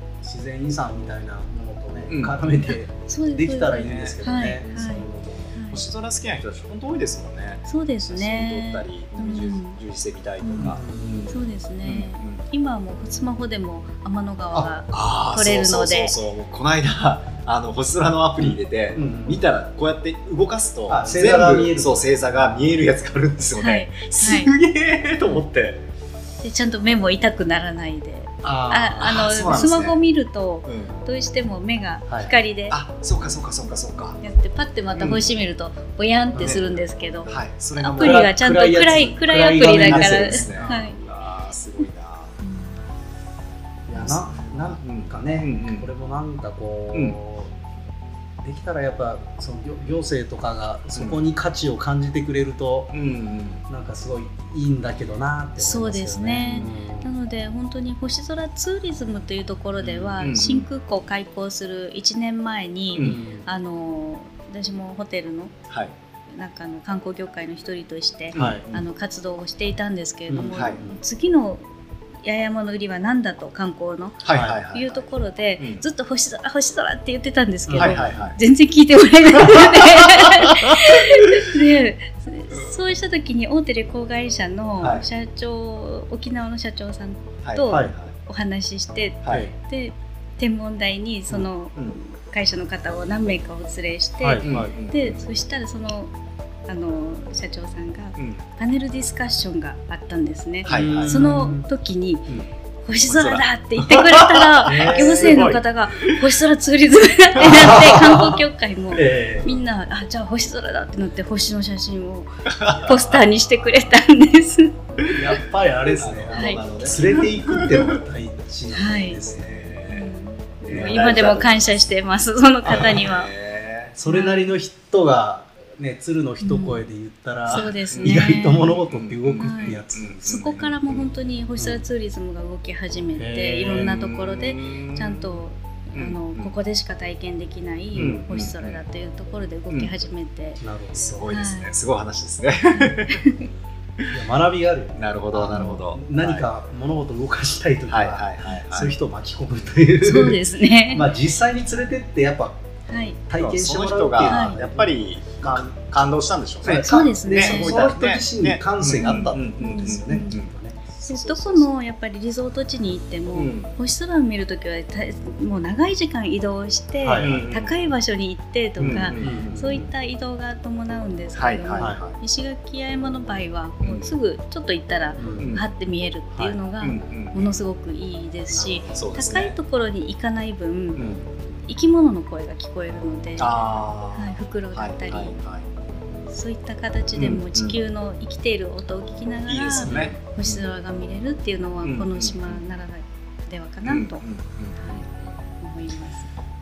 自然遺産みたいなものとね、うん絡めてそうですできたらいいんですけどね。はいはいはい星空好きな人たち本当多いですもんねそうです写真ね撮ったり十字線見たりとかうんそうですうね、んうん今はもうスマホでも天の川があー撮れるのでそうそうそうそうこの間 あの星空のアプリ入れて、うん見たらこうやって動かすとあ星座が見える全部そう星座が見えるやつがあるんですよね、はいすげえと思って、でちゃんと目も痛くならないであああのあそうなんスですねマホ見るとうん、どうしても目が光であそうかそうかそうかそうかやってパッてまた星見るとぼやんってするんですけど、はいそれがアもうプリがちゃんと暗い暗い暗いアやつプリだ暗い画面にからなってるんで、すねはい、あーすごいなーいやななんかね、うんうんこれもなんかこう、うんできたらやっぱその行行政とかがそこに価値を感じてくれると、うんうんなんかすごいいいんだけどなって思いますよね。そうですねうんなので本当に星空ツーリズムというところでは、うん新空港開港する1年前に、うんあの私もホテルのはいなんかあの観光業界の一人として、はいあの活動をしていたんですけれども、うんはい次の八重山の売りは何だと観光のはいはいはいいうところで、うんずっと星空星空って言ってたんですけど、はいはいはい全然聞いてもらえな くてでそうした時に大手旅行会社はのい社長、沖縄の社長さんとはいはいお話しして、はいで天文台にそのうん会社の方を何名かお連れして、はういんうんでそしたらそのあの社長さんがうんパネルディスカッションがあったんですね。はいはいその時に、ん星空だって言ってくれたら、 ね行政の方が星空ツーリズムだってなって観光協会もえみんなあじゃあ星空だってなって星の写真をポスターにしてくれたんです。ーやっぱりあれですね。なはるいほどね連れていくってのが大事なんですね。ねえ今でも感謝してますその方には。へーそれなりの人が、ね、鶴の一声で言ったら、そうですね。意外と物事って動くってやつ、うんそこからもう本当に星空ツーリズムが動き始めて、うんいろんなところでちゃんと、うんあのここでしか体験できないうん星空だというところで動き始めて、なるほすごいですはね。すごい話ですね。どいや学びがあるよねなるほど、なるほど。何か物事を動かしたいとか、はい。はいはいはいはい。そういう人を巻き込むというそうです ね。まあ実際に連れてってやっぱはい、体験してもらそうの人っていうのがはやっぱり感感動したんでしょうね。そうですねその人自身に感性があったんですよね。うんうんうんでどこのやっぱりリゾート地に行っても、うん星空を見るときはたもう長い時間移動して、はい高い場所に行ってとか、うんそういった移動が伴うんですけども、はいはいは石垣山の場合はうんもうすぐちょっと行ったら、うんはって見えるっていうのがうんもうんのすごくいいですし、そうです高いね。ところに行かない分、うん生き物の声が聞こえるので、はあい、フクロウーだはいったり、はいはいそういった形でうんうもん地球の生きている音を聞きながら、いいですよね。星空が見れるっていうのは、うんこの島ならではかなとうんうん思います。うん